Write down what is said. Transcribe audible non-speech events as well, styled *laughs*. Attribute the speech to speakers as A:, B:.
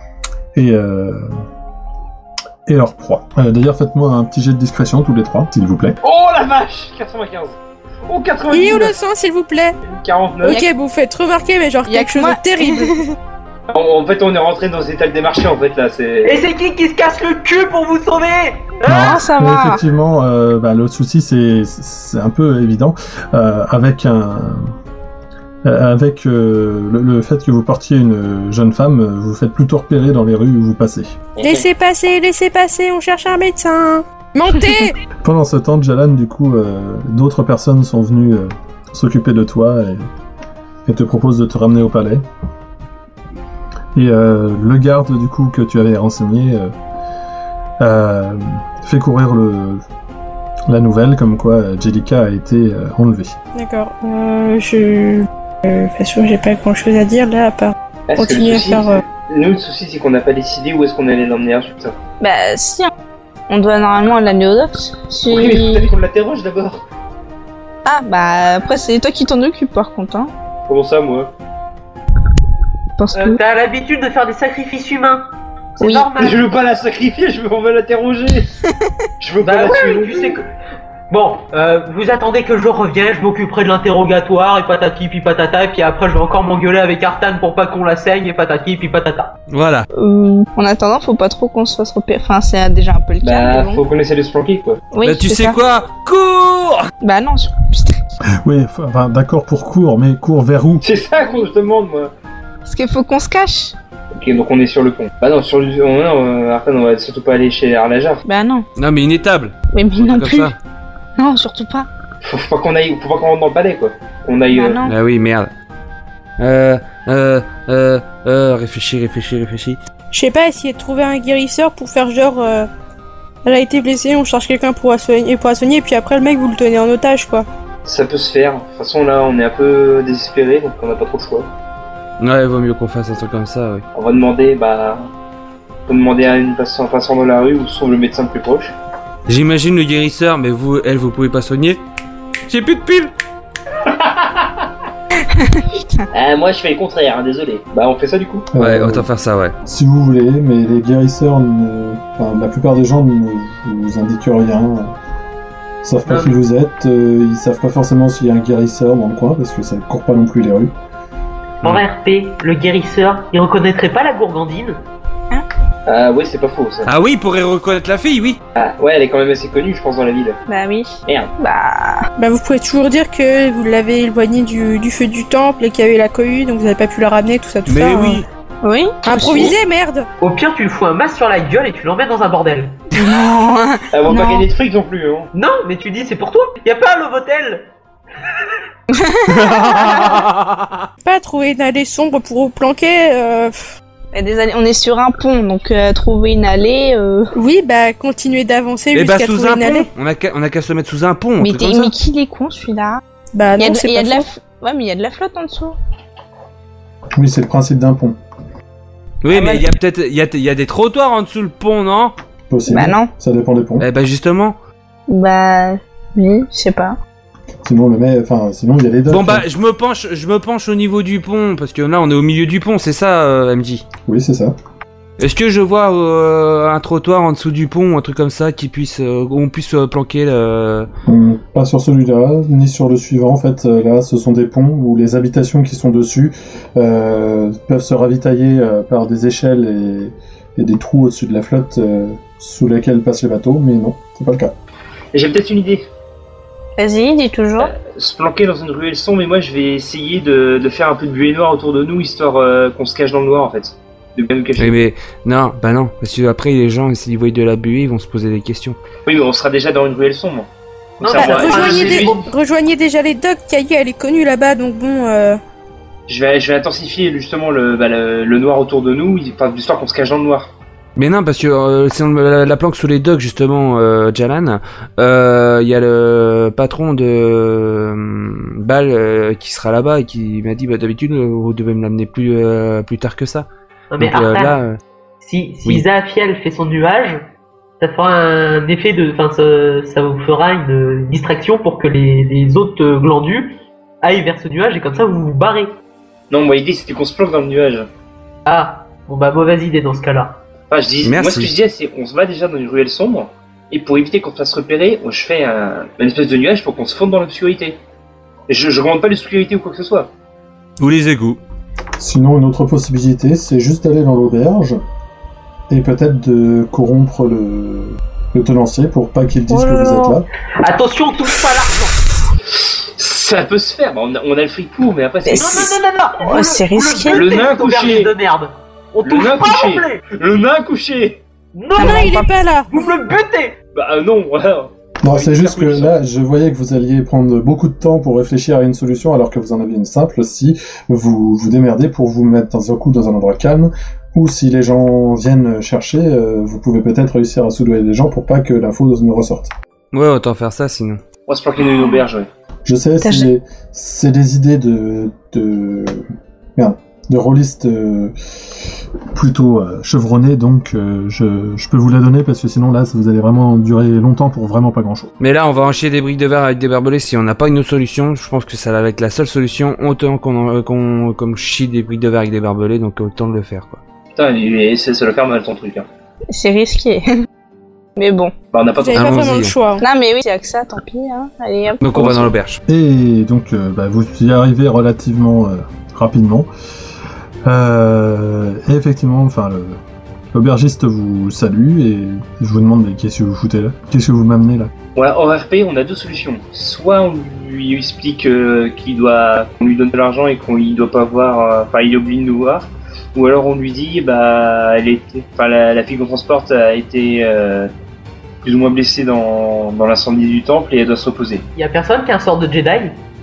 A: et, euh, et leur proie. Euh, D'ailleurs, faites-moi un petit jet de discrétion, tous les trois, s'il vous plaît.
B: Oh la vache 95 Oh
C: Il est où le
B: 99
C: sang, s'il vous plaît
B: 49
C: Ok, vous faites remarquer, mais genre
D: Y a
C: quelque
D: que
C: chose
D: moi.
C: de *laughs* terrible.
B: En, en fait, on est rentré dans l'étal des marchés en fait là, c'est.
E: Et c'est qui qui se casse le cul pour vous sauver
D: Ah, ça
A: mais
D: va.
A: Effectivement, euh, bah, le souci, c'est c'est un peu évident. Euh, avec un. euh, Avec euh, le, le fait que vous portiez une jeune femme, euh, vous faites plutôt repérer dans les rues où vous passez.
C: laissez passer, laissez passer, on cherche un médecin. Mentez
A: Pendant ce temps, Jalan, du coup, euh, d'autres personnes sont venues euh, s'occuper de toi et, et te proposent de te ramener au palais. Et euh, le garde, du coup, que tu avais renseigné, euh, euh, fait courir le, la nouvelle comme quoi euh, Jellica a été euh, enlevée.
C: *laughs* D'accord, euh, je... euh, De toute façon, j'ai pas grand chose à dire là, à part
B: Parce que le
C: continuer à
B: souci,
C: faire... euh,
B: Nous, le souci, c'est qu'on n'a pas décidé où est-ce qu'on allait l'emmener hein, ensuite.
D: Bah si, hein. on doit normalement l'amener aux docs. Si-
B: Oui, mais peut-être qu'on l'interroge d'abord.
D: Ah bah après c'est toi qui t'en occupes par contre, hein.
B: Comment ça, moi
D: Parce que...
E: Euh, T'as l'habitude de faire des sacrifices humains. C'est
D: Oui.
E: normal.
B: Je veux pas la sacrifier, je veux, on va l'interroger.
C: *laughs*
B: je veux pas
E: Bah
B: la tuer non
E: oui, tu
B: plus.
E: sais que... Bon, euh, vous attendez que je revienne, je m'occuperai de l'interrogatoire et patati puis patata, et puis après je vais encore m'engueuler avec Artan pour pas qu'on la saigne et patati puis patata.
F: Voilà.
D: euh, en attendant, faut pas trop qu'on se fasse repérer. Enfin, c'est déjà un peu le cas.
B: Bah,
D: mais bon.
B: faut qu'on essaie de se planquer quoi. *laughs*
D: Oui,
F: bah, tu
D: c'est
F: sais
D: ça.
F: quoi Cours
D: Bah non, sur- putain.
A: Oui, enfin, enfin, d'accord pour court, mais court vers où
B: C'est ça qu'on se demande, moi.
D: parce qu'il faut qu'on se cache.
B: Ok, donc on est sur le pont. Bah non, sur le. oh non, euh, Arthur, on va surtout pas aller chez Arlajar.
D: Bah non.
F: Non, mais une étable.
D: Oui, mais non
F: Comme
D: plus.
F: ça.
D: Non, surtout pas.
B: Faut, faut pas qu'on aille, faut pas qu'on rentre dans le palais quoi. On aille.
D: Bah
B: euh,
D: non.
F: Ah oui, merde. Euh, euh, euh, euh, réfléchis, réfléchis, réfléchis.
C: Je sais pas, essayer de trouver un guérisseur pour faire genre. euh, elle a été blessée, on cherche quelqu'un pour la soigner, pour la soigner, et puis après le mec vous le tenez en otage quoi.
B: Ça peut se faire. De toute façon, là, on est un peu désespéré, donc on n'a pas trop de choix.
F: Ouais, vaut mieux qu'on fasse un truc comme ça, oui.
B: On va demander, bah. On va demander à une passante en passant dans la rue où sont le médecin le plus proche.
F: J'imagine le guérisseur, mais vous, elle, vous pouvez pas soigner. J'ai plus de piles
B: Ah, moi, je fais le contraire, hein, désolé. Bah, on fait ça du coup.
F: Ouais,
A: Euh,
F: autant faire ça, ouais.
A: Si vous voulez, mais les guérisseurs, ne- enfin, la plupart des gens ne vous indiquent rien. Ils savent pas
F: Ah,
B: Non,
A: qui vous êtes, euh, ils savent pas forcément s'il y a un guérisseur dans le coin, parce que ça ne court pas non plus les rues.
E: En RP, le guérisseur, il reconnaîtrait pas la gourgandine
B: Ah, ouais, c'est pas faux ça.
F: Ah oui, il pourrait reconnaître la fille, oui
B: Ah, ouais, elle est quand même assez connue, je pense, dans la ville.
D: Bah oui.
B: Merde.
D: Bah.
C: Bah vous pouvez toujours dire que vous l'avez éloigné du, du feu du temple et qu'il y avait la cohue, donc vous avez pas pu la ramener, tout ça, tout ça.
F: Mais
C: hein.
F: oui
D: Oui.
C: Improvisé, merde
E: Au pire, tu lui fous un masque sur la gueule et tu l'emmènes dans un bordel.
D: Non.
B: Elle va pas
D: Non.
B: gagner de fric non plus, hein.
E: Non, mais tu dis c'est pour toi. Y a pas un Lovotel.
C: Pas trouver une allée sombre pour vous planquer. euh, pff.
D: Et des allées- Bah, on est sur un pont, donc euh, trouver une allée. euh,
C: Oui, bah continuez d'avancer
F: Et
C: jusqu'à
F: bah, sous
C: trouver
F: un
C: une allée.
F: pont On a qu'à on a qu'à se mettre sous un pont, un
D: Mais,
F: truc
D: t'es-
F: comme
D: mais
F: ça.
D: qui les con celui-là
C: Bah
D: Il y a
C: non,
D: de, il
C: c'est
D: y a
C: pas
D: de la.
C: faux.
D: f- Ouais, mais il y a de la flotte en dessous.
A: Oui, c'est le principe d'un pont,
F: Oui,
D: Ah
F: mais
D: ouais.
F: il y a peut-être... Il y a, il y a des trottoirs en dessous le pont, non
A: possible.
D: Bah non.
A: Ça dépend des ponts.
F: Eh bah, justement.
D: Bah. Oui, je sais pas.
A: Sinon, le mec, enfin, sinon, il y a les docks.
F: Bon, bah,
A: hein.
F: je me penche je me penche au niveau du pont, parce que là, on est au milieu du pont, c'est ça, euh, MJ
A: Oui, c'est ça.
F: Est-ce que je vois euh, un trottoir en dessous du pont, ou un truc comme ça, qui puisse, euh, où on puisse euh, planquer le...
A: Hum, pas sur celui-là, ni sur le suivant. En fait, euh, là, ce sont des ponts où les habitations qui sont dessus euh, peuvent se ravitailler euh, par des échelles et, et des trous au-dessus de la flotte euh, sous laquelle passent les bateaux, mais non, c'est pas le cas.
B: J'ai peut-être une idée.
D: Vas-y, dis toujours.
A: Euh.
B: se planquer dans une ruelle sombre, mais moi je vais essayer de, de faire un peu de buée noire autour de nous, histoire euh, qu'on se cache dans le noir en fait. De bien nous cacher.
F: Oui, mais non, bah non, parce que après les gens, s'ils voient de la buée, ils vont se poser des questions.
B: Oui, mais on sera déjà dans une ruelle sombre.
E: Non,
B: ça,
E: mais
B: moi,
C: Bah,
E: Ouais,
C: rejoignez,
E: ouais,
C: des-
E: c'est lui.
C: rejoignez déjà les docks, Caillou elle est connue là-bas, donc bon... euh,
B: je, vais, je vais intensifier justement le, bah, le, le noir autour de nous, enfin, histoire qu'on se cache dans le noir.
F: Mais non, parce que euh, si on- la, la planque sous les docks, justement, euh, Jalan, euh, il y a le patron de euh, Bal euh, qui sera là-bas et qui m'a dit, bah d'habitude, euh, vous devez me l'amener plus, euh, plus tard que ça.
E: Non mais
F: Donc, euh,
E: Artan,
F: là, euh,
E: si si
F: oui.
E: Zafiel fait son nuage, ça fera un effet de, enfin ça, ça vous fera une distraction pour que les, les autres euh, glandus aillent vers ce nuage et comme ça vous vous barrez.
B: Non, moi, l'idée, c'était qu'on se planque dans le nuage.
E: Ah, bon bah mauvaise idée dans ce cas-là.
B: Enfin, je dis,
F: Merci.
B: moi, ce que je disais, c'est on se va déjà dans une ruelle sombre, et pour éviter qu'on se fasse repérer, on- je fais un, une espèce de nuage pour qu'on se fonde dans l'obscurité. Et Je ne remonte pas l'obscurité ou quoi que ce soit.
F: Ou les égouts.
A: Sinon, une autre possibilité, c'est juste d'aller dans l'auberge et peut-être de corrompre le, le tenancier pour pas qu'il dise
C: Oh
A: que
C: là
A: vous
C: là.
A: êtes là.
E: Attention, touche pas l'argent.
B: Ça peut se faire, bah, on a, on a le fric pour, mais après, c'est.
D: Mais
E: Non non non non non.
D: Oh, c'est risqué.
E: Le,
B: Le nain
E: nain
B: couché.
E: de merde. On
B: Le
E: touche
B: nain
E: pas
B: couché.
E: non plus.
B: Le nain couché
E: Non,
C: Ah non, il est pas là
E: vous me le butez.
B: Bah euh, non, voilà.
A: Non,
B: Oui,
A: c'est juste que
B: oui, ça.
A: là, je voyais que vous alliez prendre beaucoup de temps pour réfléchir à une solution alors que vous en aviez une simple si vous vous démerdez pour vous mettre dans un coup dans un endroit calme ou si les gens viennent chercher, euh, vous pouvez peut-être réussir à soudoyer les gens pour pas que l'info ne ressorte.
F: Ouais, autant faire ça sinon.
B: On va se planquer dans une auberge, ouais.
A: Je sais,
D: T'as
A: c'est, c'est des idées de. de. merde, de rôlistes euh, plutôt euh, chevronnés, donc euh, je, je peux vous la donner parce que sinon là, vous allez vraiment durer longtemps pour vraiment pas grand chose.
F: Mais là, on va enchaîner des briques de verre avec des barbelés. Si on n'a pas une autre solution, je pense que ça va être la seule solution. Autant qu'on en- euh, qu'on comme chie des briques de verre avec des barbelés, donc autant de le faire quoi.
B: Putain, mais ça, ça va faire mal ton truc. Hein.
D: C'est risqué. *laughs* mais bon.
B: Bah on n'a pas
C: Vous
B: ton
C: avez pas
F: Allons-y.
C: vraiment le choix. hein.
D: Non, mais oui, s'il y a que ça, tant pis. Hein. Allez, hop.
F: Donc on va dans l'auberge.
A: Et donc, euh, bah, vous y arrivez relativement euh, rapidement. Euh, et effectivement, enfin, le- l'aubergiste vous salue et je vous demande mais qu'est-ce que vous foutez là Qu'est-ce que vous m'amenez là
B: Voilà, en RP, on a deux solutions. Soit on lui explique euh, qu'il doit, on lui donne de l'argent et qu'on ne doit pas voir, euh, enfin il oublie de nous voir, ou alors on lui dit, bah, elle était, enfin la, la fille qu'on transporte a été euh, plus ou moins blessée dans, dans l'incendie du temple et elle doit se reposer.
E: Y a personne qui a un sort de Jedi.